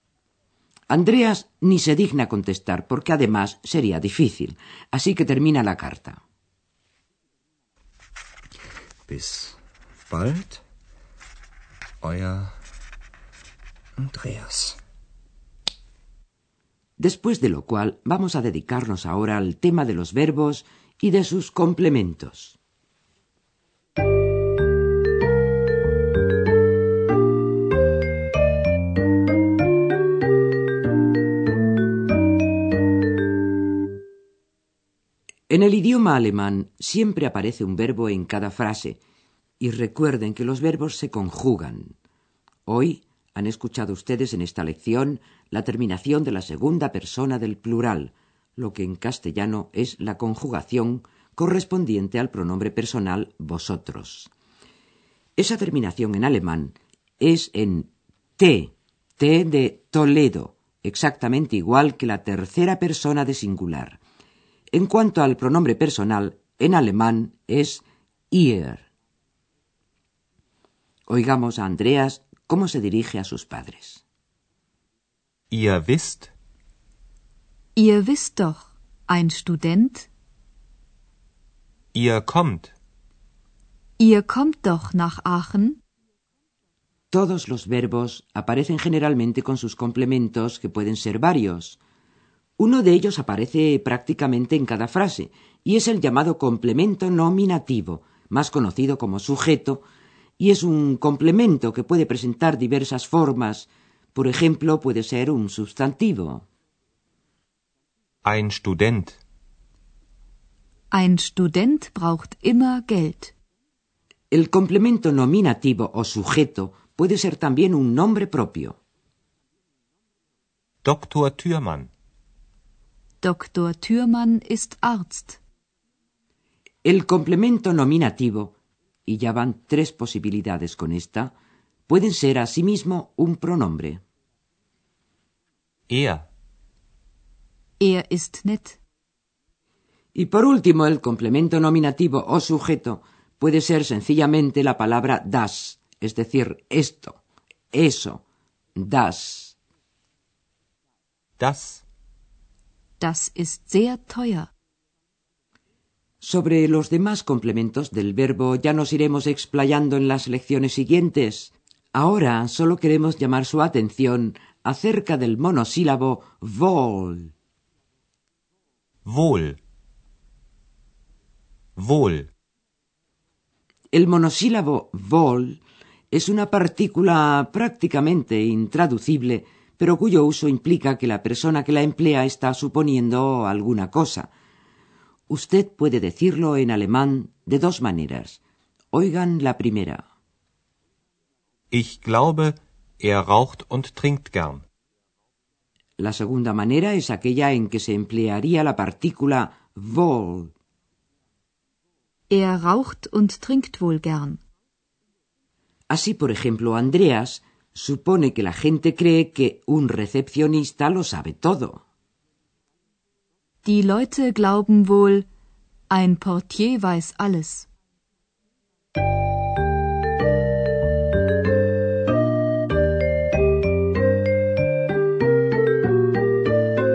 Andreas ni se digna contestar, porque además sería difícil. Así que termina la carta. Bis bald, euer Andreas. Después de lo cual vamos a dedicarnos ahora al tema de los verbos y de sus complementos. En el idioma alemán siempre aparece un verbo en cada frase y recuerden que los verbos se conjugan. Hoy han escuchado ustedes en esta lección la terminación de la segunda persona del plural, lo que en castellano es la conjugación correspondiente al pronombre personal vosotros. Esa terminación en alemán es en T, T de Toledo, exactamente igual que la tercera persona de singular. En cuanto al pronombre personal, en alemán es ihr. Oigamos a Andreas cómo se dirige a sus padres. Ihr wisst, Ihr wisst doch, ein Student, ihr kommt, ihr kommt doch nach Aachen, Todos los verbos aparecen generalmente con sus complementos, que pueden ser varios. Uno de ellos aparece prácticamente en cada frase, y es el llamado complemento nominativo, más conocido como sujeto, y es un complemento que puede presentar diversas formas. Por ejemplo, puede ser un sustantivo. ein Student, ein Student braucht immer Geld. El complemento nominativo o sujeto puede ser también un nombre propio. Dr. Thürmann. Dr. Thürmann ist Arzt. El complemento nominativo, y ya van tres posibilidades con esta, pueden ser asimismo un pronombre. Er. Er ist nett. Y por último, el complemento nominativo o sujeto puede ser sencillamente la palabra das, es decir, esto, eso, das. Das. Das ist sehr teuer. Sobre los demás complementos del verbo ya nos iremos explayando en las lecciones siguientes. Ahora solo queremos llamar su atención acerca del monosílabo wohl. Wohl. Wohl. El monosílabo wohl es una partícula prácticamente intraducible, pero cuyo uso implica que la persona que la emplea está suponiendo alguna cosa. Usted puede decirlo en alemán de dos maneras. Oigan la primera. Ich glaube, er raucht und trinkt gern. La segunda manera es aquella en que se emplearía la partícula wohl. Er raucht und trinkt wohl gern. Así, por ejemplo, Andreas supone que la gente cree que un recepcionista lo sabe todo. Die Leute glauben wohl, ein Portier weiß alles.